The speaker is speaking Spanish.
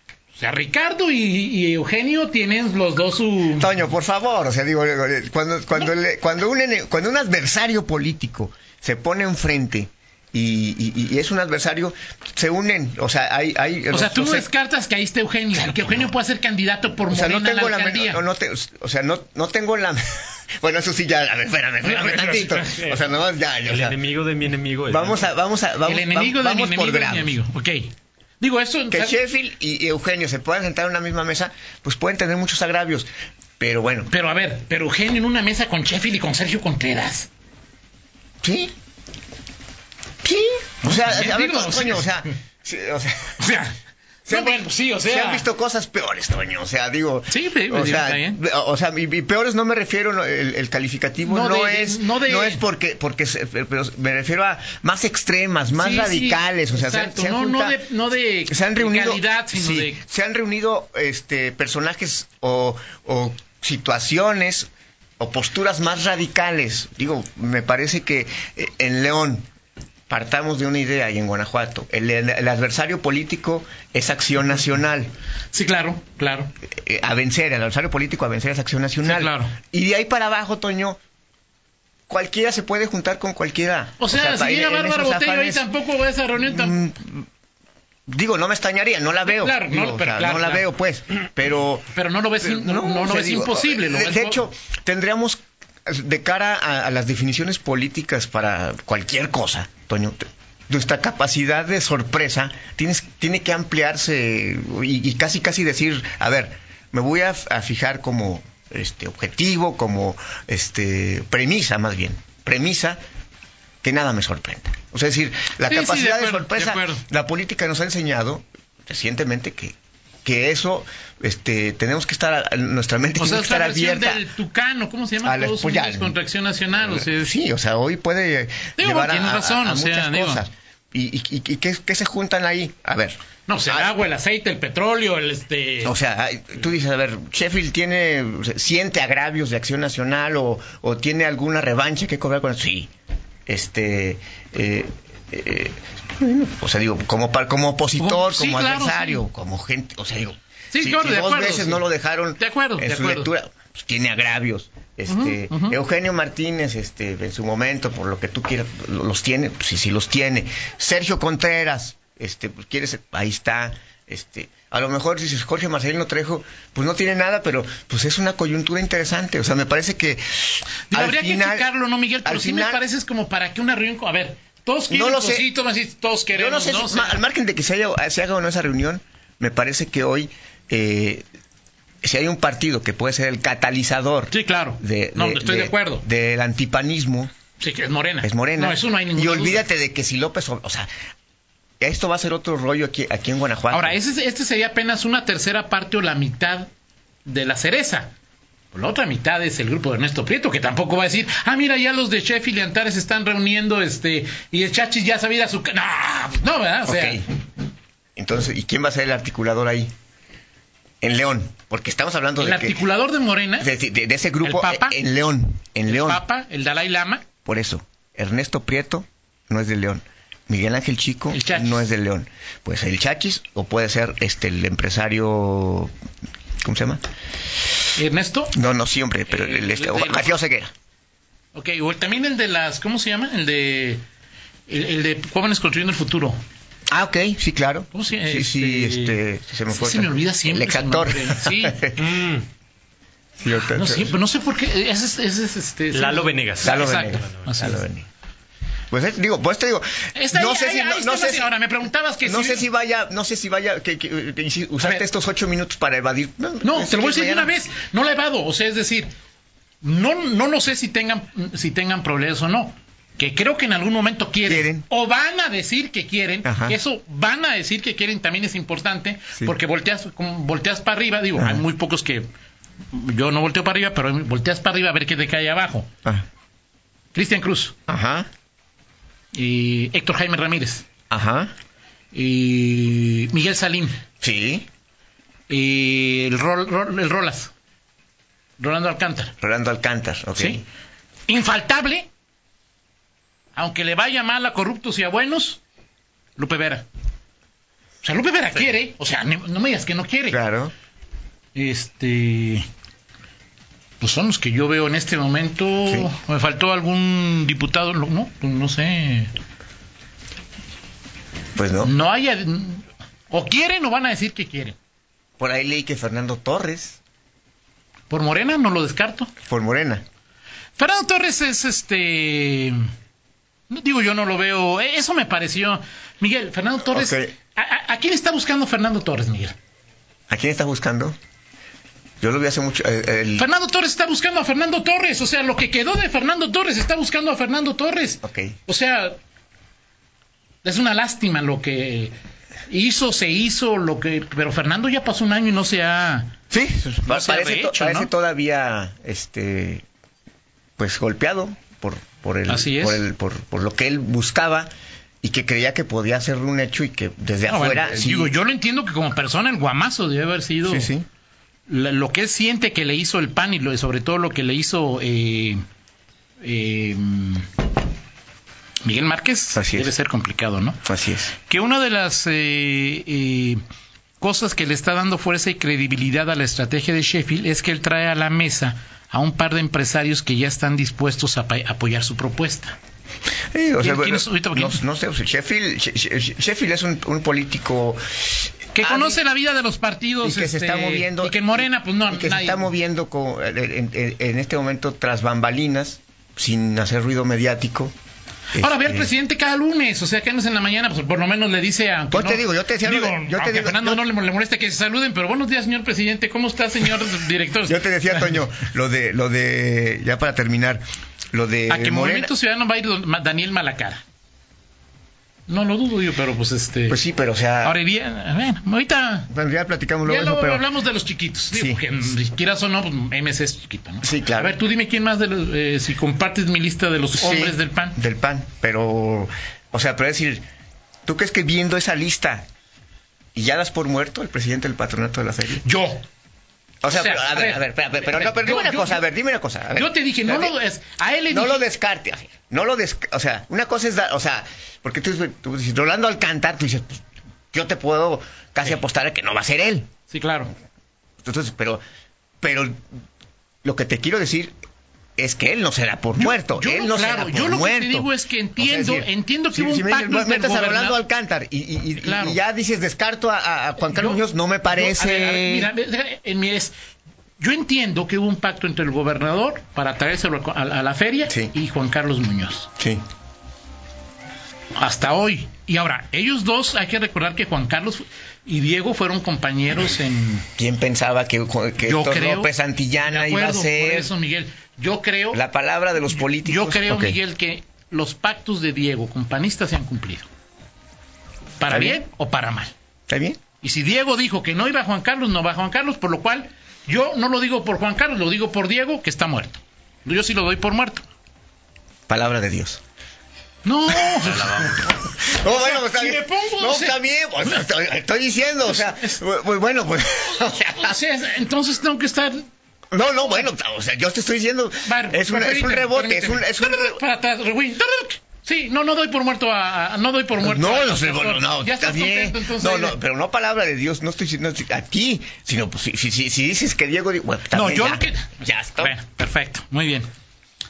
O sea, Ricardo y, y Eugenio tienen los dos su... Toño, por favor, o sea, digo, eh, cuando, cuando, le- cuando, un, ene- cuando un adversario político se pone enfrente y, y- y es un adversario, se unen, o sea, hay... hay O sea, tú no sé- descartas que ahí esté Eugenio, que Eugenio pueda ser candidato por o sea, Morena no tengo a la la, men- alcaldía. no, no te- o sea, no, no tengo la bueno eso sí ya a ver espérame espérame tantito o sea nomás ya, ya, o El sea, enemigo de mi enemigo es. vamos a vamos a vamos, el enemigo de vamos mi por enemigo es grados mi amigo. Ok. Digo, eso... que o sea, Sheffield y y Eugenio se puedan sentar en una misma mesa pues pueden tener muchos agravios pero bueno Pero a ver, pero Eugenio en una mesa con Sheffield y con Sergio Contreras. sí sí o sea Digo, a ver o sea- Toño, o sea sí, o sea O sea... se no, han bueno, vi- sí, o se sea... han visto cosas peores, Toño. O sea, digo. Sí, sí, o digo, sea, está bien. o sea, y, y peores no me refiero, no, el, el calificativo No no, de- es. no No, de- es porque. porque se- pero me refiero a más extremas, más Sí, sí, radicales. o sea, se han- exacto. se han, no, no junta- de, no de se han reunido. calidad, sino sí, de... Se han reunido este, personajes o, o situaciones o posturas más radicales. Digo, me parece que eh, en León. Partamos de una idea y en Guanajuato. El- el- el adversario político es acción nacional Sí, claro, claro. eh, a vencer, al adversario político a vencer es Acción Nacional. Sí, claro. Y de ahí para abajo, Toño, cualquiera se puede juntar con cualquiera. O sea, pa- si llega en- en Bárbara esos Botello ahí afanes, tampoco va a esa reunión. tam- mm, digo, no me extrañaría, no la veo. Claro, no, Digo, o pero sea, claro, no la claro. veo, pues. Pero pero no lo ves, in- no, no o lo sea, ves digo, imposible. lo de, ves- de hecho, tendríamos de cara a, a las definiciones políticas para cualquier cosa, Toño. te- Nuestra capacidad de sorpresa tienes, tiene que ampliarse y, y casi casi decir, a ver, me voy a, f- a fijar como este objetivo, como este premisa más bien, premisa que nada me sorprenda. O sea, es decir, la Sí, sí, de capacidad de, acuerdo, de sorpresa, acuerdo. la política nos ha enseñado recientemente que que eso este tenemos que estar a- nuestra mente o sea, tiene que esa estar versión abierta del Tucano, ¿cómo se llama? A la- Todos pues ya, Unidos contra Acción Nacional. O sea, sí o sea hoy puede Digo, llevar a, tienes a- razón, a o sea, muchas digo. cosas y, y, y- y qué, qué se juntan ahí a ver No, o sea, el agua, el aceite, el petróleo, el este... Ah, o sea hay- tú dices a ver Sheffield tiene siente agravios de acción nacional o, o tiene alguna revancha que cobrar con sí este eh, eh, bueno, o sea digo como par- como opositor Como- sí, como claro, adversario sí. como gente o sea digo Sí, si, claro, si de dos acuerdo, veces sí. no lo dejaron De acuerdo, en de su acuerdo. lectura, pues, tiene agravios. Este, Ujú, ujú. Eugenio Martínez, este, en su momento, por lo que tú quieras, lo- los tiene, pues, sí, sí los tiene. Sergio Contreras, este, pues, quieres, ahí está. Este, a lo mejor si dices Jorge Marcelino Trejo, pues no tiene nada, pero pues es una coyuntura interesante. O sea, me parece que Digo, al habría final- que checarlo, ¿no, Miguel? Pero al sí me final- pareces como para que una reunión... con- A ver, todos quieren No lo sé. cositas, más y todos Yo queremos, no sé, si- O sea, ma- al margen de que se, haya- se haga o no esa reunión, me parece que hoy, eh, si hay un partido que puede ser el catalizador Sí, claro. de, no, estoy de, acuerdo. Del antipanismo sí, que es morena. es Morena. No, eso no hay ninguna Y duda. olvídate de que si López, o, o sea, esto va a ser otro rollo aquí, aquí en Guanajuato. Ahora, ese, este sería apenas una tercera parte o la mitad de la cereza. La otra mitad es el grupo de Ernesto Prieto, que tampoco va a decir, ah, mira, ya los de Sheffield y Antares se están reuniendo, este, y el Chachis ya sabía su... ca-". No, no, ¿verdad? O sea, Ok. Entonces, ¿y quién va a ser el articulador ahí? En León, porque estamos hablando el de, que- articulador de Morena, de, de- de ese grupo ¿El Papa? eh, en León, en el León. Papa, el Dalai Lama, Por eso, Ernesto Prieto no es de León. Miguel Ángel Chico El Chachis. no es de León. Pues el Chachis o puede ser este el empresario ¿cómo se llama? Ernesto, No, no siempre, pero el, Eh, este, de- o- de- Mateo Ceguera. ok, o el- también el de las, ¿cómo se llama? El de... El, el de jóvenes construyendo el futuro. Ah, ok, sí, claro. ¿Cómo se llama? Sí, sí, este, se me sí, fue. se me olvida siempre El su exactor. nombre. Sí. Mm, Sí, ahorita- No siempre, no sé por qué. eh, Ese es, ese es, este. Lalo Venegas. Lalo Exacto. Venegas. Así Lalo es. Venegas. Pues es- digo, pues te digo, Está no ahí, sé ahí, si ahí no, está no la sé si- señora. me preguntabas que no sé si vaya, no sé si vaya que, que- que- si usaste A ver. estos ocho minutos para evadir. No, es te lo voy a que decir de una mañana- vez. No la he dado. O sea, es decir, no, no, no sé si tengan, si tengan problemas o no. Que creo que en algún momento quieren, Quieren. o van a decir que quieren, Ajá. que eso van a decir que quieren también es importante, Sí. porque volteas, como volteas para arriba, digo, Ajá. hay muy pocos que yo no volteo para arriba, pero volteas para arriba a ver qué te cae abajo. Ah, Cristian Cruz Ajá. y Héctor Jaime Ramírez Ajá. y Miguel Salim. Sí. y el, Rol- Rol- el Rolas, Rolando Alcántara, Rolando Alcántar, ok. ¿sí? Infaltable, aunque le vaya mal a corruptos y a buenos, Lupe Vera. O sea, Lupe Vera quiere, o sea, ne- no me digas que no quiere. Claro. Este. Pues son los que yo veo en este momento. Sí. Me faltó algún diputado, no, no, pues no sé. Pues no. No haya. O quieren o van a decir que quieren. Por ahí leí que Fernando Torres, Por Morena no lo descarto. por Morena. Fernando Torres es este. No digo yo no lo veo. eh, Eso me pareció. Miguel, Fernando Torres. Ok. ¿a- a, a quién está buscando Fernando Torres, Miguel? ¿A quién está buscando? Yo lo vi hace mucho. eh, el- Fernando Torres está buscando a Fernando Torres. O sea, lo que quedó de Fernando Torres está buscando a Fernando Torres. Ok. O sea, es una lástima lo que hizo, se hizo, lo que. Pero Fernando ya pasó un año y no se ha. Sí, No pa- se ha parece, to- rehecho, parece ¿no? todavía este pues golpeado por por el, Así es. por, el por, por lo que él buscaba y que creía que podía ser un hecho y que desde Ah, bueno, afuera sí, Digo, yo lo entiendo que como persona el guamazo debe haber sido. sí, sí. la- lo que él siente que le hizo el PAN y lo- sobre todo lo que le hizo eh, eh, Miguel Márquez Así es. debe ser complicado, ¿no? Así es. Que una de las eh, eh, cosas que le está dando fuerza y credibilidad a la estrategia de Sheffield es que él trae a la mesa a un par de empresarios que ya están dispuestos a pa- apoyar su propuesta. Sí, ¿Quién- o sea, quién bueno, es ahorita? no, ¿Quién? no sé, o sea, Sheffield, She- She- Sheffield es un, un político Que Ah, conoce sí. la vida de los partidos y que se este, está moviendo y que en Morena pues no y que se nadie- está moviendo co- eh, en, en- en este momento tras bambalinas sin hacer ruido mediático. Ahora ve al Este, presidente cada lunes, o sea, que antes en la mañana, pues por lo menos le dice a. Yo Pues te digo, yo te decía lo de- yo te aunque a digo- Fernando yo- no le le moleste que se saluden, pero buenos días, señor presidente, ¿cómo está, señor director? Yo te decía, Toño, lo de, lo de, ya para terminar, lo de a Ah, que eh, Morena. Movimiento Ciudadano va a ir don- Ma- Daniel Malacara. No lo dudo yo, pero pues este. Pues sí, pero o sea, Ahora bien, a ver, ahorita. bueno, ya platicamos Ya luego eso, luego pero hablamos de los chiquitos. Digo, Sí. que mm, quieras o no, pues, MC es chiquito, ¿no? Sí, claro. A ver, tú dime quién más de los. eh, si compartes mi lista de los sí, hombres del PAN. Del PAN, pero, o sea, pero es decir, ¿tú crees que viendo esa lista y ya das por muerto el presidente del patronato de la feria? Yo. O sea, O sea, pero, a a ver, ver, a ver, espera, espera, pero, yo- no, pero dime yo- una yo- cosa, a ver, dime una cosa. a ver. Yo te dije, no Espérate. lo. es- a él le no dije- lo descarte, así. No lo des- o sea, una cosa es, da- o sea, porque tú, tú dices, Rolando Alcántara, tú dices, pues, yo te puedo casi apostar a que no va a ser él. Sí, claro. Entonces, pero, pero lo que te quiero decir es que él no será por Yo- muerto. yo él lo- no será claro, por yo lo que te muerto. digo es que entiendo- es entiendo que si- hubo un si me dices, pacto entre el metes a Rolando gobernador- Alcántara y, y- y- Claro. y ya dices descarto a, a- a Juan Carlos Yo- Muñoz, no yo- me a ver, parece. a ver, mira, ve- deja- en mi es- yo entiendo que hubo un pacto entre el gobernador para traérselo a, a la feria Sí. y Juan Carlos Muñoz. Sí, Hasta hoy. Y ahora, ellos dos, hay que recordar que Juan Carlos y Diego fueron compañeros en. ¿quién pensaba que, que yo Héctor creo. López Santillana De iba a acuerdo, ser Por eso, Miguel. Yo creo. la palabra de los políticos? Yo creo, Ok. Miguel, que los pactos de Diego con panistas se han cumplido. Para ¿Está bien, bien? o para mal. ¿Está bien? Y si Diego dijo que no iba Juan Carlos, no va Juan Carlos, por lo cual yo no lo digo por Juan Carlos, lo digo por Diego, que está muerto. Yo sí lo doy por muerto. Palabra de Dios. No, No, bueno, pues, está si bien. me pongo, no, o sea- está bien. pues, estoy, estoy diciendo, o sea, pues bueno, pues. o sea, o sea, entonces tengo que estar... No, no, bueno, o sea, yo te estoy diciendo, Bueno, es, un, es un permíteme, rebote, es un, permíteme. es un re- Para atrás, rewind. Sí, no, no doy por muerto a... a- no doy por muerto No, a- no, sé, bueno, no, Ya está estás bien. contento, entonces... No, no, pero no palabra de Dios, no estoy diciendo a ti, sino pues, si, si, si- si dices que Diego, digo, bueno, está No, bien, yo ya, lo que... ya está. Bueno, perfecto, muy bien.